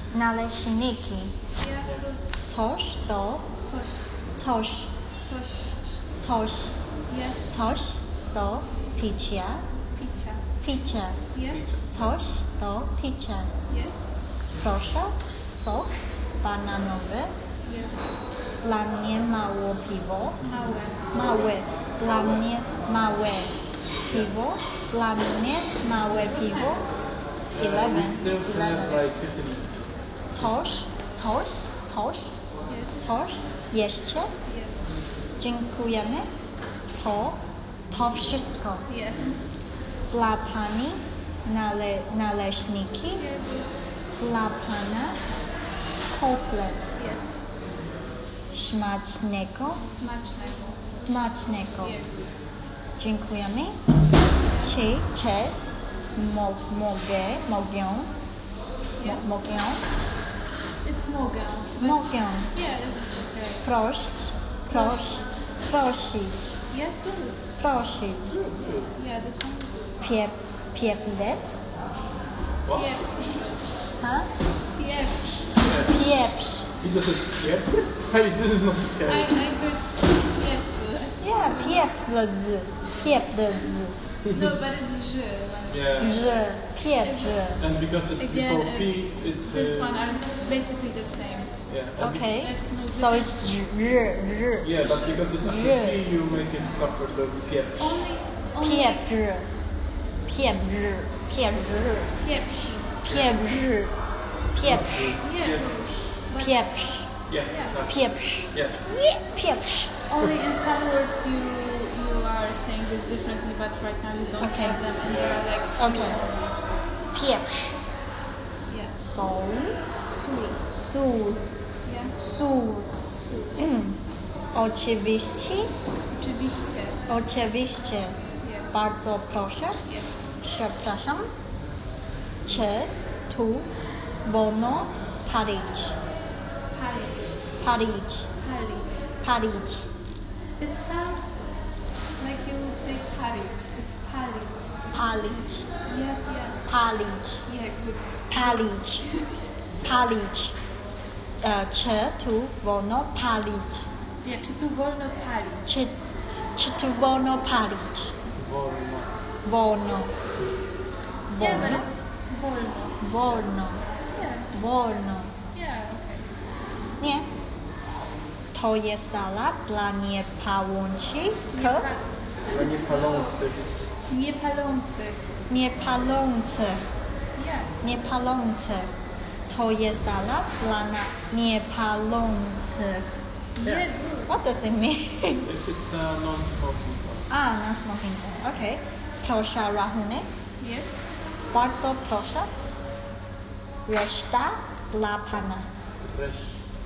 Naleśniki. Coś do, Coś, coś, coś coś, je coś do picia, picia. picia, Je coś do picia. jest, Proszę, sok bananowy, jest, dla mnie mało piwo, małe, małe, dla mnie małe piwo, dla mnie małe piwo. We still 11, still have 11. like 50 minutes. Coś, coś, coś, jest, coś, jeszcze, jest, dziękujemy. To, to wszystko. je, Dla pani nale, naleśniki, je dla pana kotlet. jest, Smacznego, smacznego. smacznego. Je, Dziękujemy. Czy, czy mo, mogę, mogę, mo, je. mogę, It's mogę. but- mogę Yeah, it's okay. prosić, pros, prosić, Yeah, good. prosić. Yeah, this one is good. Pie, pieplet, What? Yeah, ha? yeah. Pieprz. He just said, yeah. Hey, this is not I, okay. I could, yeah, good. Ja, pieprzy, pieprzy, No, but it's je. when it's- Yeah. że, pieprzy. And because it's Again, before P, it's, it's. this uh, one are basically the same. Yeah. and Okay, It's no so it's r, r, be- Yeah, but because it's after Yeah. P, you make it suffer, so it's yeah. Only, only pieprzy, pieprzy, pieprzy, Pieprz. pieprzy, pieprzy, Yeah. But pieprz, pieprz, Yeah. that's- Yeah. nie, pieprz. Only in some words you you are saying this differently, but right now you don't Okay. have them, and there are like few Okay. words. Pieprz, Yeah. sól, Sól. sól, Yeah. sól. Sól. Mm. Oczywiście, Oczywiście. oczywiście, Yeah. bardzo proszę. Yes. Przepraszam. Czy tu wolno palić? Palić. Palić, Palić. palić. It sounds like you would say palić. It's palić. Palić, Yeah. Yeah. palić, Yeah. Good. palić, palić. E, czy tu wolno palić? Yeah. Czy tu wolno palić? Czy, czy tu wolno palić? Wolno. Wolno. Yeah, Wolno, but it's wolno. wolno, Yeah. wolno. Yeah. Okay. Nie. To jest sala dla niepalących, Dla niepalących. Niepalących. niepalących. Yeah. niepalące. To jest sala dla na niepalących. Yeah. What does it mean? Ah, If it's a non-smoking zone. A, na smokince. Okay. Proszę rachunek. Yes. Bardzo proszę. Reszta dla pana. Fresh.